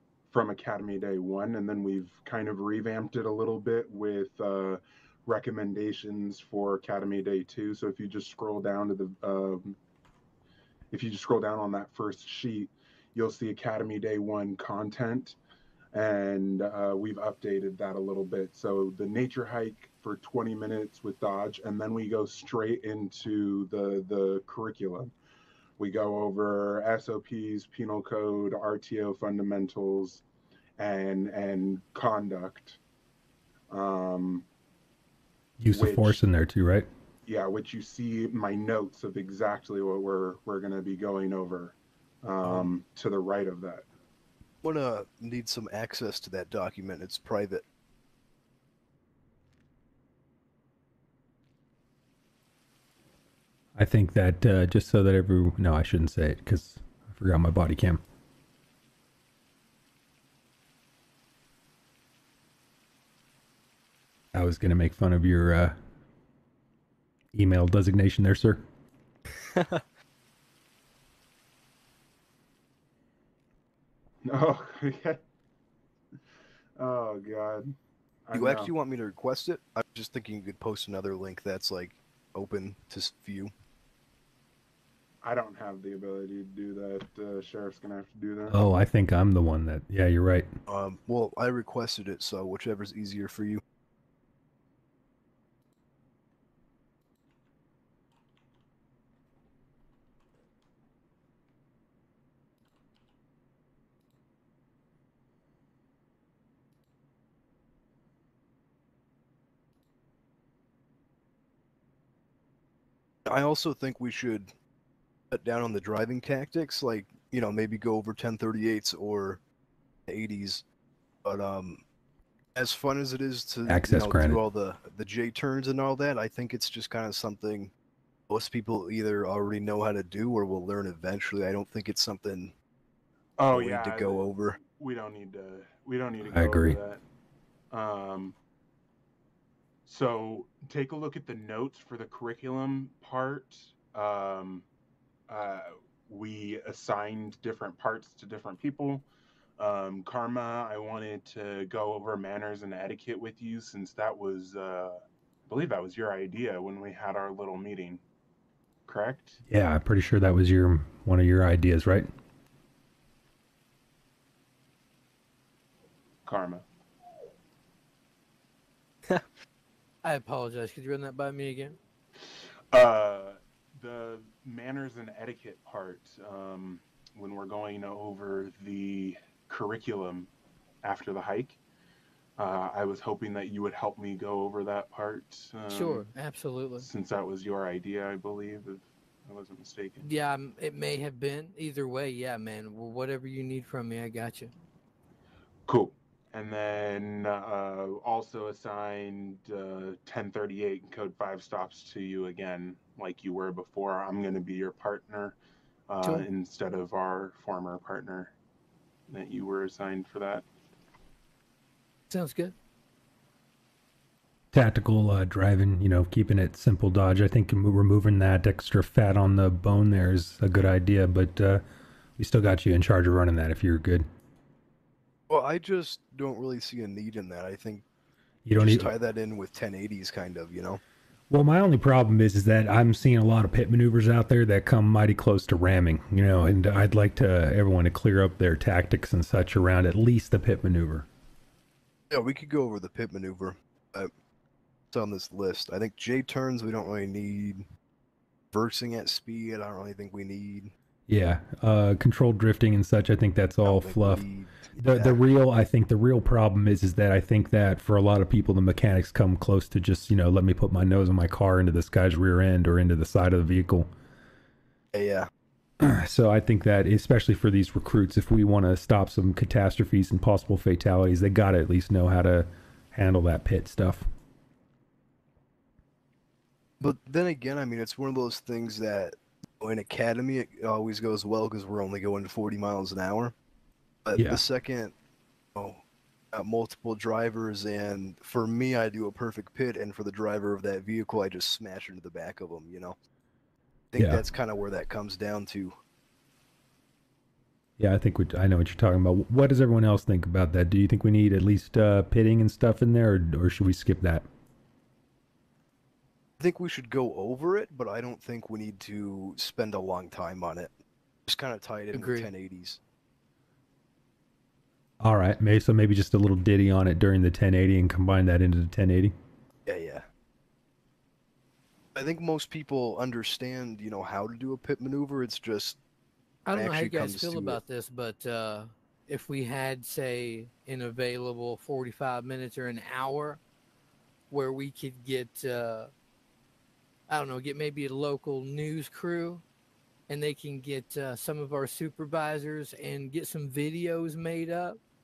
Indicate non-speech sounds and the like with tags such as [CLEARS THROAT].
from Academy Day One, and then we've kind of revamped it a little bit with uh, recommendations for Academy Day Two. So if you just scroll down to the um, if you just scroll down on that first sheet, you'll see Academy Day One content and uh, we've updated that a little bit. So the nature hike for 20 minutes with Dodge, and then we go straight into the the curriculum. We go over SOPs, penal code, RTO fundamentals, and and conduct. Um, Use of force in there too, right? Yeah, which you see my notes of exactly what we're we're going to be going over um, to the right of that. Wanna need some access to that document. It's private. I think that uh, just so that every no, I shouldn't say it because I forgot my body cam. I was gonna make fun of your uh, email designation there, sir. [LAUGHS] Oh, yeah. Oh God. I You know. actually want me to request it? I'm just thinking you could post another link that's like open to s- view. I don't have the ability to do that. Uh, sheriff's gonna have to do that. Oh, I think I'm the one that. Yeah, you're right. Um, well, I requested it, so whichever's easier for you. I also think we should cut down on the driving tactics, like you know maybe go over 1038s or 80s. But um, as fun as it is to you Access know, do all the the J turns and all that, I think it's just kind of something most people either already know how to do or will learn eventually. I don't think it's something Oh we need yeah, to go over. we don't need to we don't need to I agree. over that. Um so take a look at the notes for the curriculum part. Um uh we assigned different parts to different people. Um Karma, I wanted to go over manners and etiquette with you since that was uh I believe that was your idea when we had our little meeting. Correct? Yeah, I'm pretty sure that was your one of your ideas, right? Karma. I apologize. Could you run that by me again? Uh, the manners and etiquette part, um, when we're going over the curriculum after the hike, uh, I was hoping that you would help me go over that part. Um, sure, absolutely. Since that was your idea, I believe, if I wasn't mistaken. Yeah, um, it may have been. Either way, yeah, man. Well, whatever you need from me, I got you. Cool. And then uh, also assigned uh, 1038 code 5 stops to you again, like you were before. I'm going to be your partner uh, Sure. instead of our former partner that you were assigned for that. Sounds good. Tactical uh, driving, you know, keeping it simple dodge. I think removing that extra fat on the bone there is a good idea, but uh, we still got you in charge of running that if you're good. Well, I just don't really see a need in that. I think You don't just need. tie that in with 1080s, kind of, you know. Well, my only problem is is that I'm seeing a lot of pit maneuvers out there that come mighty close to ramming, you know, and I'd like to everyone to clear up their tactics and such around at least the pit maneuver. Yeah, we could go over the pit maneuver. Uh, it's on this list. I think J turns we don't really need. Versing at speed, I don't really think we need. Yeah, uh, controlled drifting and such. I think that's all we fluff. The the real I think the real problem is is that I think that for a lot of people the mechanics come close to just you know let me put my nose in my car into this guy's rear end or into the side of the vehicle. Yeah, yeah. [CLEARS THROAT] So I think that especially for these recruits, if we want to stop some catastrophes and possible fatalities, they got to at least know how to handle that pit stuff. But then again, I mean, it's one of those things that in academy it always goes well because we're only going 40 miles an hour. But Yeah. the second, oh, got multiple drivers, and for me, I do a perfect pit, and for the driver of that vehicle, I just smash into the back of them. You know, I think Yeah. that's kind of where that comes down to. Yeah, I think we, I know what you're talking about. What does everyone else think about that? Do you think we need at least uh, pitting and stuff in there, or, or should we skip that? I think we should go over it, but I don't think we need to spend a long time on it. Just kind of tie it in Agree. with 1080s. All right, maybe so. Maybe just a little ditty on it during the 1080 and combine that into the 1080. Yeah, yeah. I think most people understand, you know, how to do a pit maneuver. It's just I don't know how you guys feel to it. about this, but uh, if we had, say, an available 45 minutes or an hour where we could get, uh, I don't know, get maybe a local news crew and they can get uh, some of our supervisors and get some videos made up.